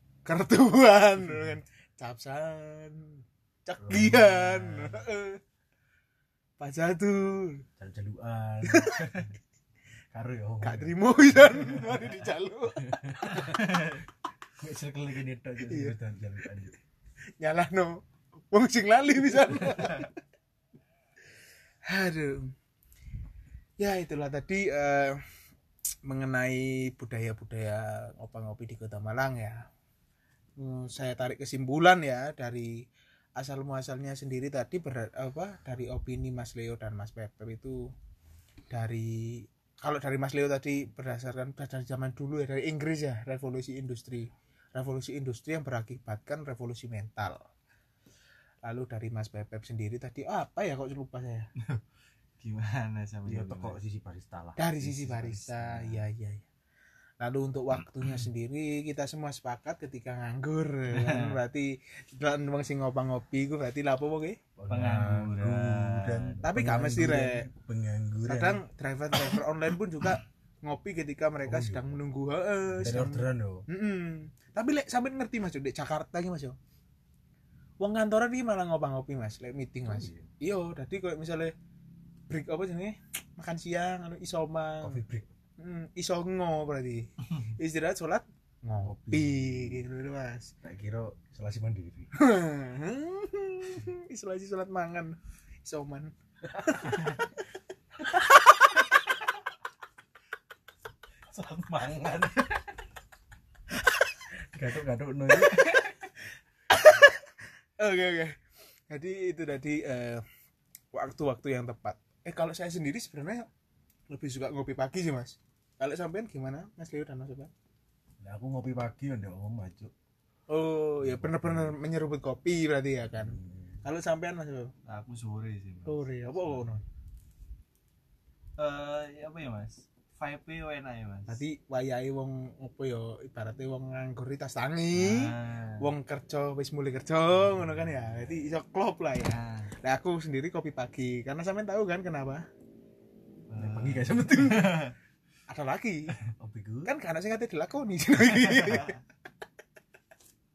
kertuan ngono kan. Capsan, cekian. Pak Jatuh. jalan jaluan karo ya, yo gak terima pisan mari dijaluk gak circle gini tok Iya. jalan jaluan nyalahno wong sing lali pisan Aduh. Ya itulah tadi eh, mengenai budaya-budaya ngopi-ngopi di Kota Malang ya. Hmm, saya tarik kesimpulan ya dari asal muasalnya sendiri tadi ber, apa dari opini Mas Leo dan Mas Peter itu dari kalau dari Mas Leo tadi berdasarkan dari zaman dulu ya dari Inggris ya revolusi industri revolusi industri yang berakibatkan revolusi mental lalu dari Mas Pepep sendiri tadi apa ya kok lupa saya gimana gitu, sama Iya, Jawa teko Barat? sisi barista lah. dari sisi Sisi barista barista. ya ya ya lalu untuk waktunya sendiri kita semua sepakat ketika nganggur ya kan? berarti dan wong sing ngopi-ngopi ku berarti lapo oke Iya. Pengangguran. Tapi gak mesti, Rek. Pengangguran. kadang driver driver online pun juga ngopi ketika Oh, mereka iya. sedang menunggu heeh Dari sedang- orderan loh. Mm-mm. tapi lek sampean ngerti mas yo, di Jakarta iki mas yo wong kantoran iki malah ngopi-ngopi mas lek meeting mas iya tadi kayak misalnya break apa sih makan siang anu isoma Coffee break. Hmm, iso ngo berarti. Istirahat sholat ngopi gitu loh, Mas. Tak kira isolasi mandiri. Isolasi sholat mangan. Isoman. Mangan. Gatuk-gatuk ya. no. Oke oke. Jadi itu tadi eh, waktu-waktu yang tepat. Eh kalau saya sendiri sebenarnya lebih suka ngopi pagi sih, Mas. Kalau sampean gimana, Mas Leo dan Mas Sobat? Nah, aku ngopi pagi ya ndak omah, Cuk. Oh, ya bener-bener menyeruput kopi berarti ya kan. Hmm. Kalau sampean Mas Leo, aku sore sih Mas. sore apa ono? Eh, apa ya mas vibe nya enak ya mas Tadi wayahe wong apa ya ibaratnya wong nganggur tas tangi. Ah. wong kerja wis mulai kerja ngono kan ya jadi iso klop lah ya Ah. nah aku sendiri kopi pagi karena sampean tahu kan kenapa Hmm. Nek Pagi gak semetu. ada lagi Opi ku. kan karena saya kata dilakoni